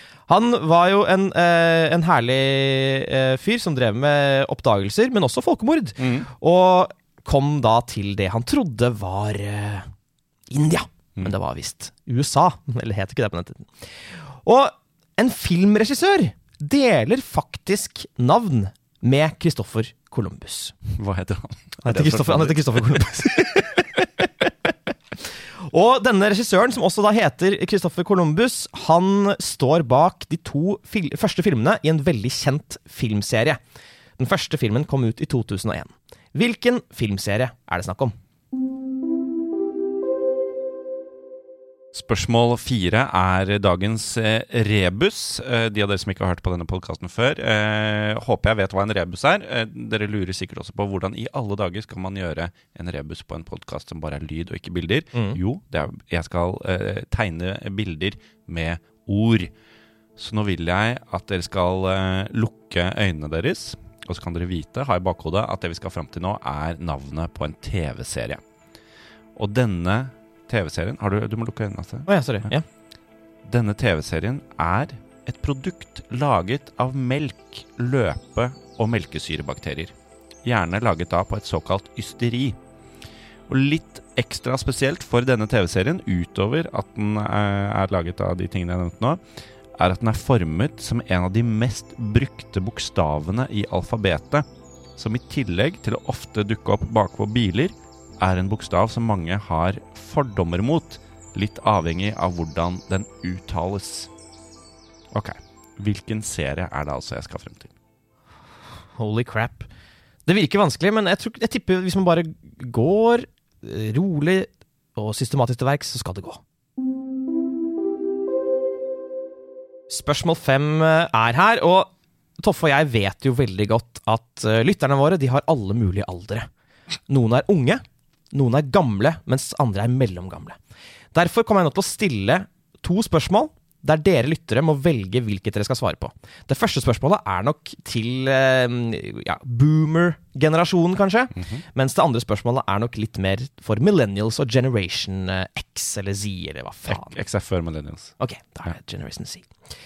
Han var jo en, eh, en herlig eh, fyr som drev med oppdagelser, men også folkemord. Og kom da til det han trodde var India. Men det var visst USA. Eller het ikke det på den tiden. Og en filmregissør deler faktisk navn med Christoffer Columbus. Hva heter han? Han heter Christoffer Columbus. Og denne regissøren, som også da heter Christoffer Columbus, han står bak de to fil første filmene i en veldig kjent filmserie. Den første filmen kom ut i 2001. Hvilken filmserie er det snakk om? Spørsmål fire er dagens eh, rebus. Eh, de av dere som ikke har hørt på denne podkasten før, eh, håper jeg vet hva en rebus er. Dere lurer sikkert også på hvordan i alle dager skal man gjøre en rebus på en podkast som bare er lyd og ikke bilder. Jo, det er, jeg skal tegne bilder med ord. Så nå vil jeg at dere skal lukke øynene deres, og så kan dere vite, ha i bakhodet, at det vi skal fram til nå, er navnet på en TV-serie. Og denne TV-serien du, du må lukke øynene. Altså. Oh, ja, sorry. Ja. Denne TV-serien er et produkt laget av melk, løpe og melkesyrebakterier. Gjerne laget da på et såkalt ysteri. Og litt ekstra spesielt for denne TV-serien, utover at den er, er laget av de tingene jeg nevnte nå, er at den er formet som en av de mest brukte bokstavene i alfabetet, som i tillegg til å ofte dukke opp bakpå biler, er en bokstav som mange har fordommer mot, litt avhengig av hvordan den uttales. Ok, hvilken serie er det altså jeg skal frem til? Holy crap. Det virker vanskelig, men jeg, tror, jeg tipper hvis man bare går eh, rolig og systematisk til verks, så skal det gå. Spørsmål fem eh, er her, og Toffe og jeg vet jo veldig godt at eh, lytterne våre de har alle mulige aldre. Noen er unge, noen er gamle, mens andre er mellomgamle. Derfor kommer jeg nå til å stille to spørsmål der dere lyttere må velge hvilket dere skal svare på. Det første spørsmålet er nok til eh, ja, boomer-generasjonen, kanskje. Mens det andre spørsmålet er nok litt mer for millennials og generation eh, X eller Z, eller hva faen. XF før Millennials. Ok, da er det Generation Z.